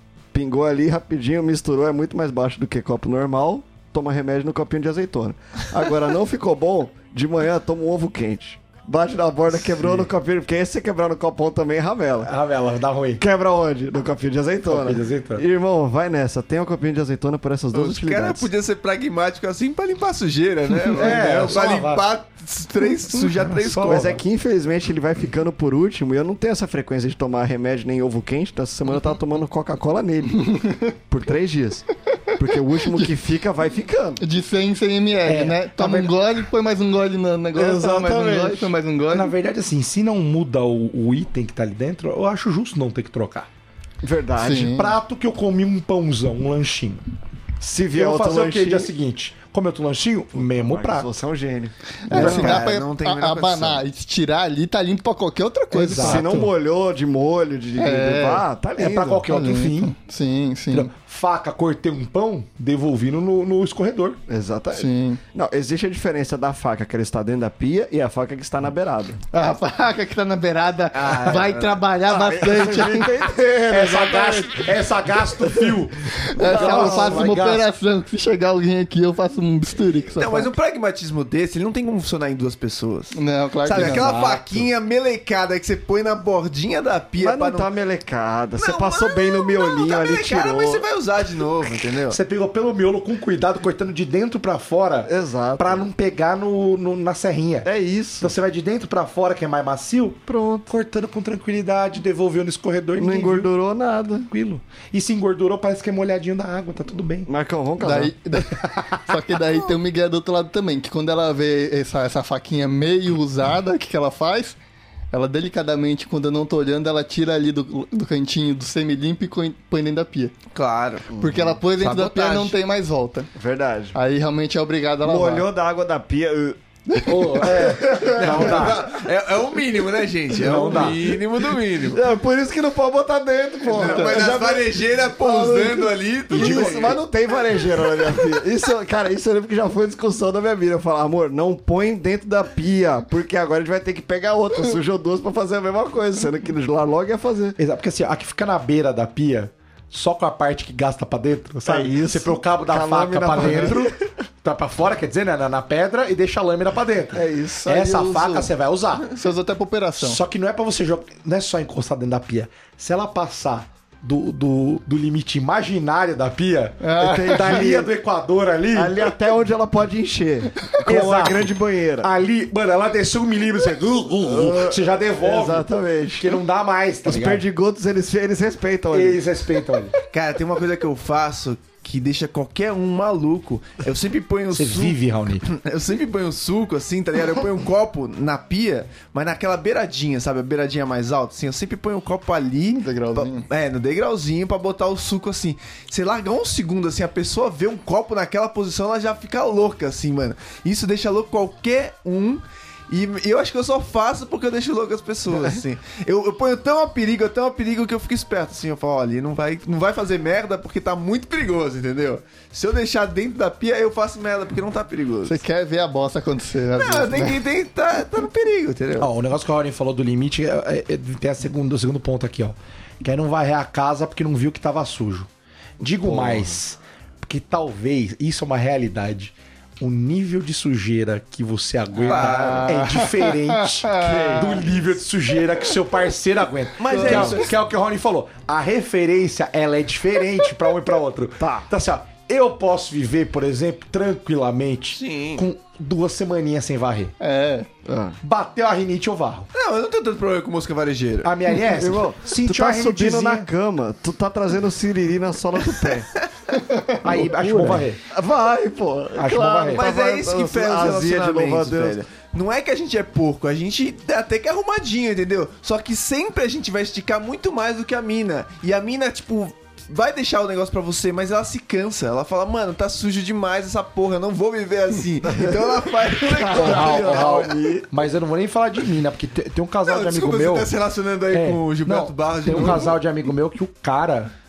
Pingou ali rapidinho, misturou, é muito mais baixo do que copo normal. Toma remédio no copinho de azeitona. Agora, não ficou bom, de manhã toma um ovo quente. Bate na borda, quebrou no copinho, porque aí se você quebrar no copão também é ramela. Ah, velho, dá ruim. Quebra onde? No copinho de azeitona. Copinho de azeitona. Irmão, vai nessa. Tem um copinho de azeitona por essas duas Os caras utilidades. podiam ser pragmáticos assim pra limpar a sujeira, né? É, mano? só pra lavar. limpar três, sujar três Só coisas. Mas é que infelizmente ele vai ficando por último e eu não tenho essa frequência de tomar remédio nem ovo quente. Então, essa semana eu tava tomando Coca-Cola nele. por três dias. Porque o último que fica, vai ficando. De 100 em 100 ml, É, né? Toma um gole, põe mais um gole no negócio, toma mais um Exatamente. gole, põe mais um gole. Na verdade, assim, se não muda o, o item que tá ali dentro, eu acho justo não ter que trocar. Verdade. Sim. Hum. Prato que eu comi um pãozão, um lanchinho. Se E vier eu vou outro fazer o quê lanchinho... dia seguinte? Comer outro lanchinho? Mesmo Marcos, prato. Você é um gênio. É, se Não, dá cara, pra não tem a menor abanar, estirar ali, tá limpo pra qualquer outra coisa. Exato. Se não molhou de molho, de... É. Ah, tá lindo. É pra qualquer outro fim. Sim, sim. Entendeu? Faca, cortei um pão, devolvi no, no- no escorredor. Exatamente. Sim. Não, existe a diferença da faca que ela está dentro da pia e a faca que está na beirada. A faca que tá na beirada Ah, é vai trabalhar bastante. Essa gasto, essa gasto fio. Essa eu Nossa, faço vai uma gasto. operação. que Se chegar alguém aqui, eu faço um bisturi com essa Não, mas faca. um pragmatismo desse, ele não tem como funcionar em duas pessoas. Não, tá claro Sabe, que não. Ah, aquela faquinha melecada que você põe na bordinha da pia Mas pra não não... tá melecada. Você Não, passou não, bem no não, miolinho não tá ali, melecada, tirou. Mas você vai usar de novo, entendeu? Você pegou pelo miolo com cuidado, cortando de dentro pra fora. Exato. Pra não pegar no, no- na serrinha. É isso. Então você vai de dentro pra fora, que é mais macio. Pronto. Cortando com tranquilidade, devolveu no escorredor e Não ninguém viu. engordurou nada. Tranquilo. E se engordurou, parece que é molhadinho da água, tá tudo bem. Marcão, vamos casar. Daí, daí- né? só que daí tem o Miguel do outro lado também, que quando ela vê essa, essa faquinha meio usada, o que, que ela faz? Ela delicadamente, quando eu não tô olhando, ela tira ali do, do cantinho do semi-limpo e coi- põe dentro da pia. Claro. Porque ela põe dentro da pia Sabotagem. não tem mais volta. Verdade. Ah, Aí realmente é obrigado a lavar. Molhou da água da pia. uh, Não dá. É, é o mínimo, né, gente? É Não o dá. mínimo do mínimo. Tá. É, por isso que não pode botar dentro, pô. Mas a varejeira pousando ali, tudo Isso, bem. mas não tem varejeira na minha pia. Isso, cara, isso eu lembro que já foi discussão da minha vida. Eu falo, amor, não põe dentro da pia, porque agora a gente vai ter que pegar outra. Sujou duas pra fazer a mesma coisa, sendo que lá logo ia fazer. Exato, porque assim, a que fica na beira da pia, só com a parte que gasta pra dentro, sabe? É isso. Você põe o cabo da Com a faca lâmina pra pra dentro, tá pra fora, quer dizer, né? Na, na pedra e deixa a lâmina pra dentro. É isso. Aí Essa eu faca uso. você vai usar. Você usou até pra operação. Só que não é pra você jogar. Não é só encostar dentro da pia. Se ela passar do, do, do limite imaginário da pia, entendi. É. da linha do Equador ali. Ali até onde ela pode encher. Com a Exato. grande é- banheira. ali, mano, ela desceu um milímetro, você, uh, você já devolve. Exatamente. Porque não dá mais, tá Os ligado? perdigotos, eles, eles respeitam ali. Eles respeitam ali. Cara, tem uma coisa que eu faço que deixa qualquer um maluco. Eu sempre ponho o suco. Raoni. Eu sempre ponho suco, assim, tá ligado? Eu ponho um copo na pia, mas naquela beiradinha, sabe? A beiradinha mais alta, assim. Eu sempre ponho o copo ali. No degrauzinho. é, no degrauzinho pra botar o suco assim. Você larga um segundo, assim, a pessoa vê um copo naquela posição, ela já fica louca, assim, mano. Isso deixa louco qualquer um. E e eu acho que eu só faço porque eu deixo louco as pessoas, assim. Eu, eu ponho tão a perigo, tão a perigo que eu fico esperto, assim. Eu falo, olha, não vai, não vai fazer merda porque tá muito perigoso, entendeu? Se eu deixar dentro da pia, eu faço merda porque não tá perigoso. Você quer ver a bosta acontecer. às Não, vezes, tem né? que tem, tá, tá no perigo, entendeu? Ó, o negócio que o Raoni falou do limite é, é- é- tem a segunda, o segundo ponto aqui, ó. Que aí não varrer a casa porque não viu que tava sujo. Digo mais, porque talvez, isso é uma realidade, o nível de sujeira que você aguenta é diferente do nível de sujeira que seu parceiro aguenta. Mas que é o- que é o que o Rony falou. A referência, ela é diferente pra um e pra outro. Tá. Então assim, ó, eu posso viver, por exemplo, tranquilamente Sim. com duas semaninhas sem varrer. É. Ah. Bateu a rinite, eu varro. Não, eu não tenho tanto problema com música varejeira. A minha aliás, É, Irmão, tu sentiu a tá subindo na rinitezinha, cama, tu tá trazendo siriri na sola do pé. aí acho bom varrer. Vai, pô. Acho claro, que não vai. Mas Tava- é isso que ferra os azia de relacionamentos, louva a Deus. velho. Não é que a gente é porco, a gente é até que é arrumadinho, entendeu? Só que sempre a gente vai esticar muito mais do que a mina. E a mina, tipo, vai deixar o negócio pra você, mas ela se cansa. Ela fala, mano, tá sujo demais essa porra, eu não vou viver assim. então ela faz um Ah, negócio. Mas eu não vou nem falar de mim, né? Porque te- tem um casal de amigo desculpa, meu. você tá se relacionando aí É, com o Gilberto não, Barros de Tem um novo? casal de amigo meu que o cara.